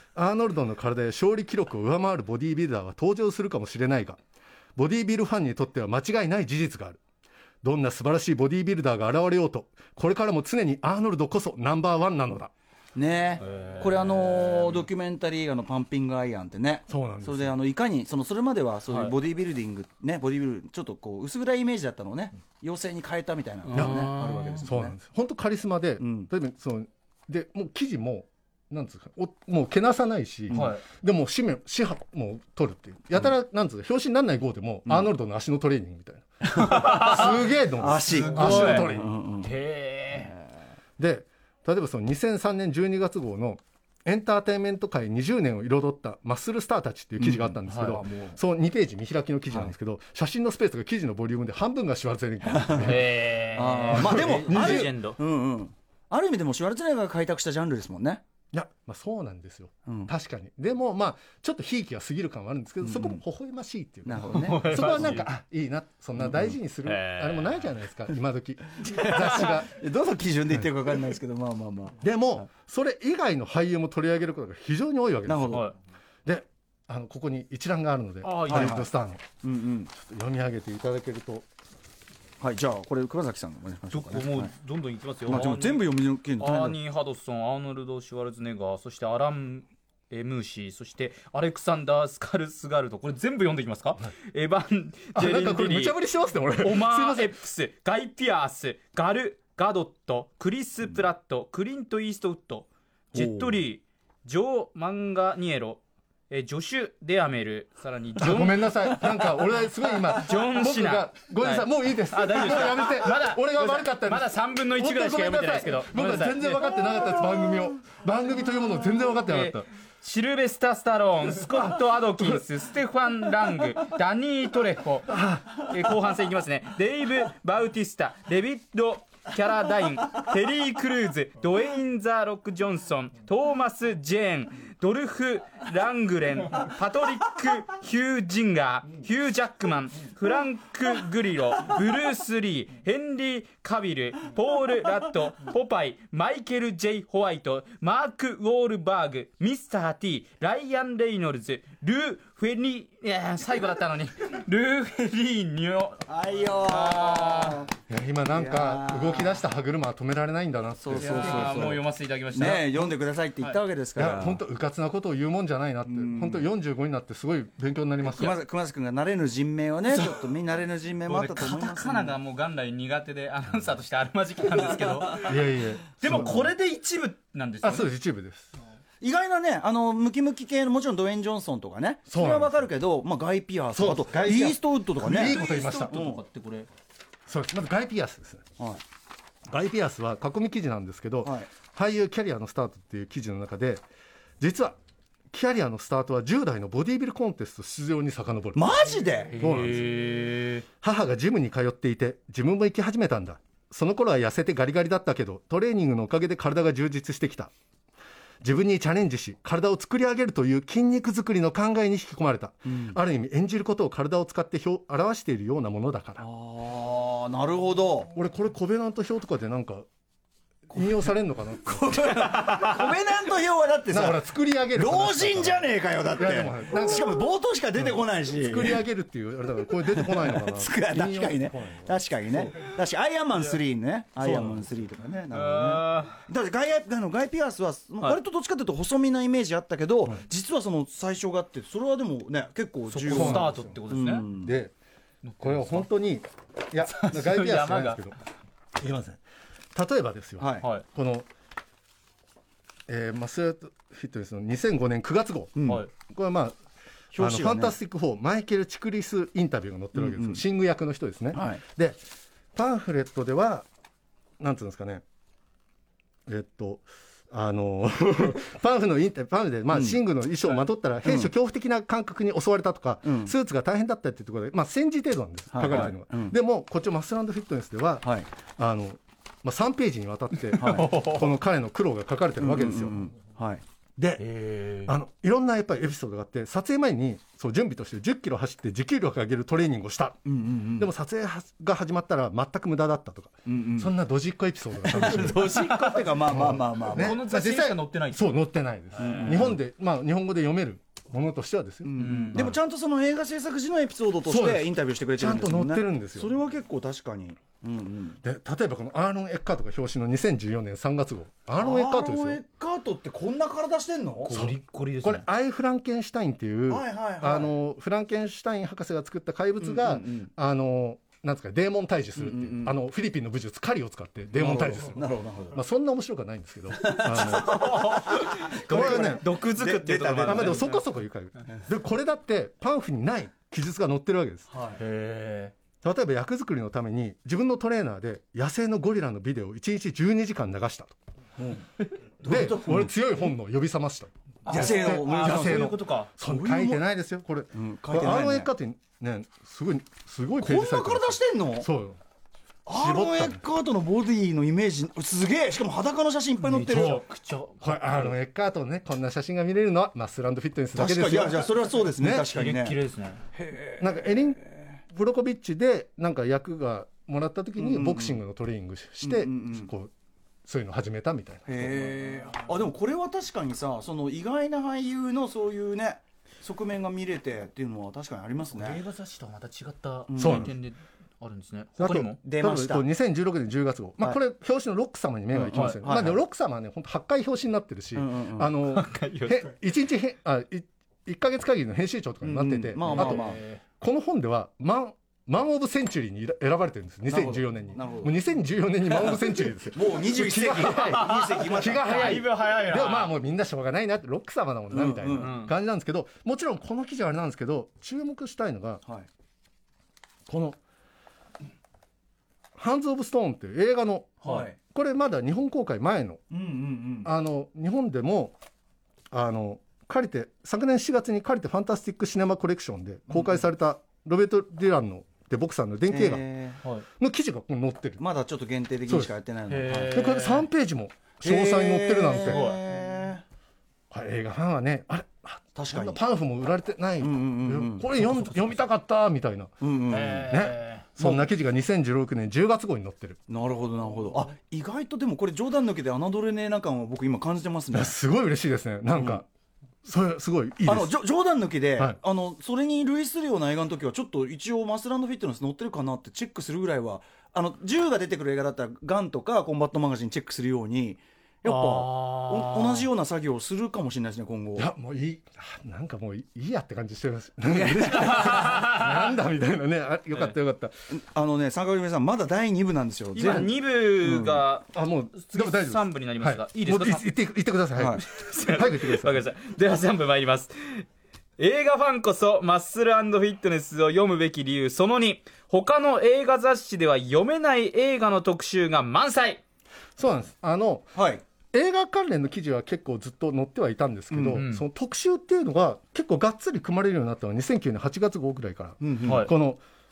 アーノルドの体や勝利記録を上回るボディービルダーは登場するかもしれないが、ボディービルファンにとっては間違いない事実がある。どんな素晴らしいボディービルダーが現れようと、これからも常にアーノルドこそナンバーワンなのだ。ねこれあのードキュメンタリー映画の「パンピングアイアン」ってねそうなんですよれであのいかにそのそれまではそういはいうボディービルディング、ねボディービルちょっとこう薄暗いイメージだったのをね妖精に変えたみたいなのがねあるわけですそうもんなんねです。本当カリスマで、ん例えばそのでもう記事もなんつうかおもうけなさないし、はでも紙面紙派も取るっていうやたらなんつうか表紙にならない号でも、アーノルドの足のトレーニングみたいな、すげえの足 足のトレーニングへで例えばその2003年12月号のエンターテインメント界20年を彩ったマッスルスターたちっていう記事があったんですけど、その2ページ見開きの記事なんですけど、写真のスペースが記事のボリュームで半分がシュワルツェネッガーえへえあーまあでもレジェンドうんうんある意味でもシュワルツェネッガーが開拓したジャンルですもんねいや、まあ、そうなんですよ、うん確かにでもまあちょっとひいきが過ぎる感はあるんですけど、そこも微笑ましいっていうかなるほどね。そこはなんかあいいなそんな大事にする、うんうんあれもないじゃないで すか今時雑誌がどの基準で言ってるか分かんないですけど、まあまあまあ。でもそれ以外の俳優も取り上げることが非常に多いわけでなするほよど。はであのここに一覧があるのであーいいハリウッドスターの、うんうん。読み上げていただけるとはい、じゃあ、これ、熊崎さんがお願いしまいしょどうこかね。もはういどんどんいきますよ、まあ、でも全部読み抜けるのアー大変ニー・ハドソン、アーノルド・シュワルツェネガー、そしてアラン・えームーシー、そしてアレクサンダー・スカルスガルド、これ全部読んでいきますか、エヴァン・あジェなんリかン・こデれ無リ茶ーぶ、りしてますね俺オすマいまー・せエんプス、ガイ・ピアース、ガル・ガドット、クリス・プラット、クリント・イーストウッド、ジェット・リー、ジョー・マンガニエロ、えージョシュ・デアメル、さらにジあごョめン・んなさいなんか俺すごい今ジョンシ僕ナがごめんなさい、はいもういいですあ大丈夫ですかもうやめてまだ俺が悪かったんですまだ3分の1ぐらいしか読めてないですけど僕は全然分かってなかったです番組を番組というものを全然分かってなかった、えーシルベスタ・スタローン、スコット・アドキンス、ステファン・ラング、ダニー・トレホ、えー後半戦いきますね、デイブ・バウティスタ、デビッド・キャラダイン、テリー・クルーズ、ドウェイン・ザ・ロック・ジョンソン、トーマス・ジェーン、ドルフ・ラングレン、パトリック・ヒュー・ジンガー、ヒュー・ジャックマン、フランク・グリロ、ブルース・リー、ヘンリー・カビル、ポール・ラット、ポパイ、マイケル・ J ・ホワイト、マーク・ウォールバーグ、ミスター・ T、ライアン・レイノルズ、ルー・フェリー、いや最後だったのに、 ルー・フェリーニョ、はいよーいや今なんいやかー動き出した歯車は止められないんだなってそうそうそうあーもうそう。読ませていただきました。ねえ読んでくださいって言ったわけですいかやら。本当うかつなことを言うもんじゃないなって本当45になってすごい勉強になりました熊崎熊崎君が慣れぬ人名をね、ちょっとみんな慣れぬ人名もあったと思いカタますカナがもう元来苦手でアナウンサーとしてあるまじきなんですけどいやいやでもこれで一部なんですよ、あね、そうです一部です意外なねあのムキムキ系のもちろんドウェイン・ジョンソンとかねそそうれはなんですわかるけど、まあ、ガイ・ピアースそうあとガイイピアーースストウッドとかいねいこと言いましたとかってこれそうですまずガイピアスですねはいガイピアスは囲み記事なんですけど、はい俳優キャリアのスタートっていう記事の中で実はキャリアのスタートは10代のボディビルコンテスト出場に遡る、マジでそうなんですよへ母がジムに通っていて自分も行き始めたんだその頃は痩せてガリガリだったけどトレーニングのおかげで体が充実してきた自分にチャレンジし体を作り上げるという筋肉作りの考えに引き込まれた、ある意味演じることを体を使って表表しているようなものだからああなるほど俺これコベナント表とかでなんか引用されるのか なってコベナント表はだってなんかほさら作り上げる老人じゃゃねえかよだっいやでもなんてかしかも冒頭しか出てこないし、作り上げるっていうあれだからこれ出てこないの かなつく確か引用にね来ないの確かにね確かにアイアンマン3ねアイアンマン3とかねなるほどねだってガイアあのガイピアスはい割とどっちかというと細身なイメージあったけど、実はその最初があってそれはでもね結構重ー要スタなートってことですね、うんでこれは本当にいや外部やじゃないですけどいけません例えばですよ、はい、はい、この、えーマスヤトフィットネスの2005年9月号、うんはいこれはまああの表紙フがァねンタスティック4マイケル・チクリスインタビューが載ってるわけですよ、うんうんシング役の人ですね、はいでパンフレットではなんていうんですかねえっとあの パンフのインタパンフで、まあ、シングの衣装をまとったら、兵所恐怖的な感覚に襲われたとか、うんスーツが大変だったっていうところで、まあ、戦時程度なんです、はい書かれてるのは、はいうんでもこっちのマスランドフィットネスでは、はいあの、まあ、3ページにわたって、この彼の苦労が書かれてるわけですよ。うんうんうんはいでへーあのいろんなやっぱりエピソードがあって撮影前にそう準備として1 0キロ走って持久力上げるトレーニングをした、うんうんでも撮影はが始まったら全く無駄だったとか、うんうんそんなドジっ子エピソードが多 分どしっこってかまあまあまあまあ、まあねこの雑誌にしか載ってないそう載ってないです、日本で、まあ、日本語で読めるものとしてはですよ、うんでもちゃんとその映画制作時のエピソードとそしうでてすインタビューしてくれてるんですもねちゃんと載ってるんですよそれは結構確かにうんうんで例えばこのアーロン・エッカートが表紙の2014年3月号アーロン・エッカートですアロよンエッカートってこんな体してんのゴリッゴリですこねれ「アイ・フランケンシュタイン」っていう、はいはいはいあのフランケンシュタイン博士が作った怪物が、うんうんうんあのなんですかデーモン退治するってういう、んうんうんあのフィリピンの武術狩りを使ってデーモン退治するなるほどなるほどまあ、そんな面白くはないんです けどあのこれはね毒づくっていうところまあまあででもそこそこ愉快でこれだってパンフにない記述が載ってるわけですへ例えば役作りのために自分のトレーナーで野生のゴリラのビデオを1日12時間流したと。で俺強い本能を呼び覚ました野生のーあ野あそう生いうのことかそん書いてないですよこれ、ん書こいれてないねアーロン・エッカーってねすごいすごいペこんージな体してんのそうよあのエッカートのボディのイメージすげえしかも裸の写真いっぱい載ってるくちゃこれあのエッカートのねこんな写真が見れるのはマッスルフィットネスだけ確かにですいよやじゃあそれはそうですねね確かにねキレですねなんかエリン・ブロコビッチでなんか役がもらった時にボクシングのトレーニングして、うんうんうんこうそういうの始めたみたいな。へーあでもこれは確かにさその意外な俳優のそういうね側面が見れてっていうのは確かにあります映ね画雑誌とはまた違ったそうなんです点であるんですねあ他とにも出ました多分こう2016年10月号、まあ、はいこれ表紙のロック様に目がいきますよね、はいはいはいまあ、でもロック様はね本当8回表紙になってるし、うんうんうんあのへ1日へあい1か月限りの編集長とかになってて、うんうんまあまあまあとこの本ではマンマン・オブ・センチュリーに選ばれてるんでするほど2014年になるほどもう2014年にマン・オブ・センチュリーですよもう21世紀気が早い21世紀いまし気たが早いぶ早いでもまあもうみんなしょうがないなってロック様だもんなみたいうんうんうんな感じなんですけどもちろんこの記事はあれなんですけど注目したいのがはいこの「ハンズ・オブ・ストーン」っていう映画のはいこれまだ日本公開前のうんうんあの日本でもあの借りて昨年4月に借りてファンタスティック・シネマ・コレクションで公開されたロベルト・ディランのでボクさんの電うん気映画へーの記事がここに載ってる、まだちょっと限定的にしかやってないのそうですへーはいでこれ3ページも詳細に載ってるなんて、へーへあ映画ファンはねあれあー確こかんなにパンフも売られてない、うんうんうんうんこれ読み読みたかったみたいなうんうんうんえそんな記事が2016年10月号に載ってるなるほどなるほどあ意外とでもこれ冗談抜きで侮れねえな感を僕今感じてますいねやすごい嬉しいですねなんか、それすごいいいですあのじょ冗談抜きで、はいあのそれに類するような映画の時はちょっと一応マスランドフィットネス載ってるかなってチェックするぐらいはあの銃が出てくる映画だったらガンとかコンバットマガジンチェックするようにやっぱあおー同じような作業をするかもしれないですね今後いやもういいあなんかもういいやって感じし てますなんか嬉しいなんだみたいなねあよかったよかったあのね坂上さんまだ第2部なんですよ今全2部があもう次三部になりますがいいですかもういいっていってくださいははい い早く言ってくださわいかりました。では3部参ります。映画ファンこそマッスルフィットネスを読むべき理由その2他の映画雑誌では読めない映画の特集が満載そうなんですあのはい映画関連の記事は結構ずっと載ってはいたんですけど、うんうんその特集っていうのが結構がっつり組まれるようになったのは2009年8月号くらいから、うんうんはいこの